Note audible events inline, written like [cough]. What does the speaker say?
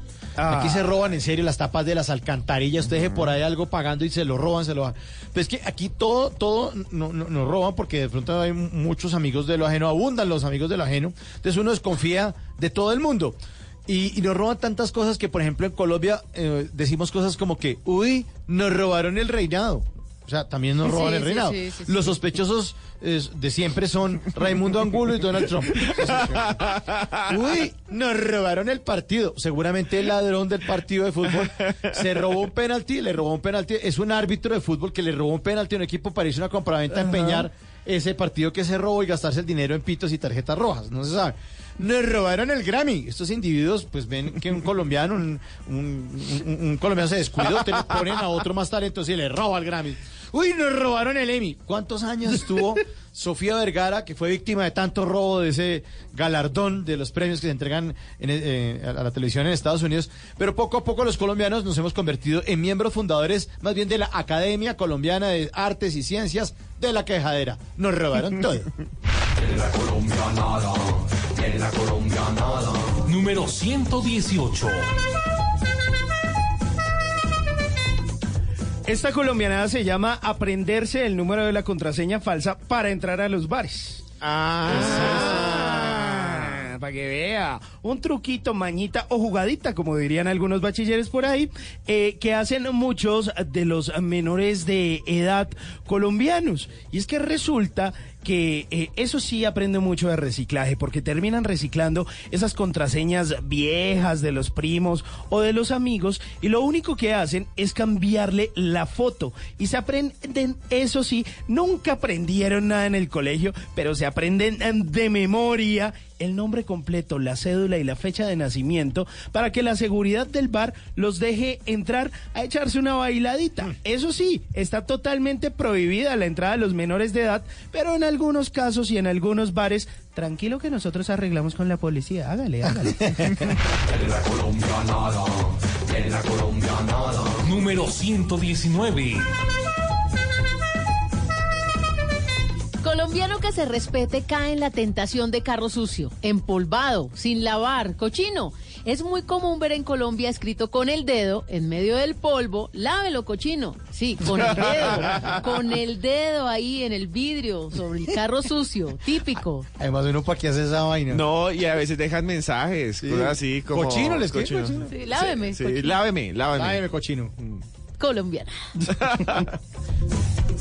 Ah. Aquí se roban en serio las tapas de las alcantarillas. Usted deje por ahí algo pagando y se lo roban, se lo van. Pero es que aquí todo, todo no- no- nos roban porque de pronto hay muchos amigos de lo ajeno, abundan los amigos de lo ajeno. Entonces uno desconfía de todo el mundo. Y, y nos roban tantas cosas que, por ejemplo, en Colombia eh, decimos cosas como que, uy, nos robaron el reinado. O sea, también nos Sí, roban el reinado. sí, sí, sí. Los sospechosos de siempre son Raimundo Angulo y Donald Trump. Uy, nos robaron el partido. Seguramente el ladrón del partido de fútbol se robó un penalti, le robó un penalti. Es un árbitro de fútbol que le robó un penalti a un equipo para irse a una compraventa a empeñar ese partido que se robó y gastarse el dinero en pitos y tarjetas rojas. No se sabe. Nos robaron el Grammy. Estos individuos, pues ven que un colombiano, un, un- un- un colombiano se descuidó, te le ponen a otro más talentoso y le roba el Grammy. Uy, nos robaron el Emmy. ¿Cuántos años estuvo [laughs] Sofía Vergara, que fue víctima de tanto robo de ese galardón de los premios que se entregan en, eh, a la televisión en Estados Unidos? Pero poco a poco los colombianos nos hemos convertido en miembros fundadores más bien de la Academia Colombiana de Artes y Ciencias de la Quejadera. Nos robaron todo. [laughs] Número 118. Esta colombianada se llama aprenderse el número de la contraseña falsa para entrar a los bares. Ah, para que vea. Un truquito, mañita o jugadita, como dirían algunos bachilleres por ahí, eh, que hacen muchos de los menores de edad colombianos. Y es que resulta que eh, eso sí aprende mucho de reciclaje, porque terminan reciclando esas contraseñas viejas de los primos o de los amigos, y lo único que hacen es cambiarle la foto. Y se aprenden, eso sí, nunca aprendieron nada en el colegio, pero se aprenden de memoria el nombre completo, la cédula y la fecha de nacimiento para que la seguridad del bar los deje entrar a echarse una bailadita. Eso sí, está totalmente prohibida la entrada de los menores de edad, pero en algunos casos y en algunos bares, tranquilo que nosotros arreglamos con la policía. Hágale, hágale. [laughs] Número 119. Colombiano que se respete cae en la tentación de carro sucio, empolvado, sin lavar, cochino. Es muy común ver en Colombia escrito con el dedo en medio del polvo, lávelo cochino. Sí, con el dedo, [laughs] con el dedo ahí en el vidrio sobre el carro sucio, típico. Además, uno para qué hace esa vaina. No, y a veces dejan mensajes, cosas así como... Cochino, ¿les cochino? Sí, láveme, Sí, cochino. láveme, láveme. Láveme, cochino. Colombiana. [laughs]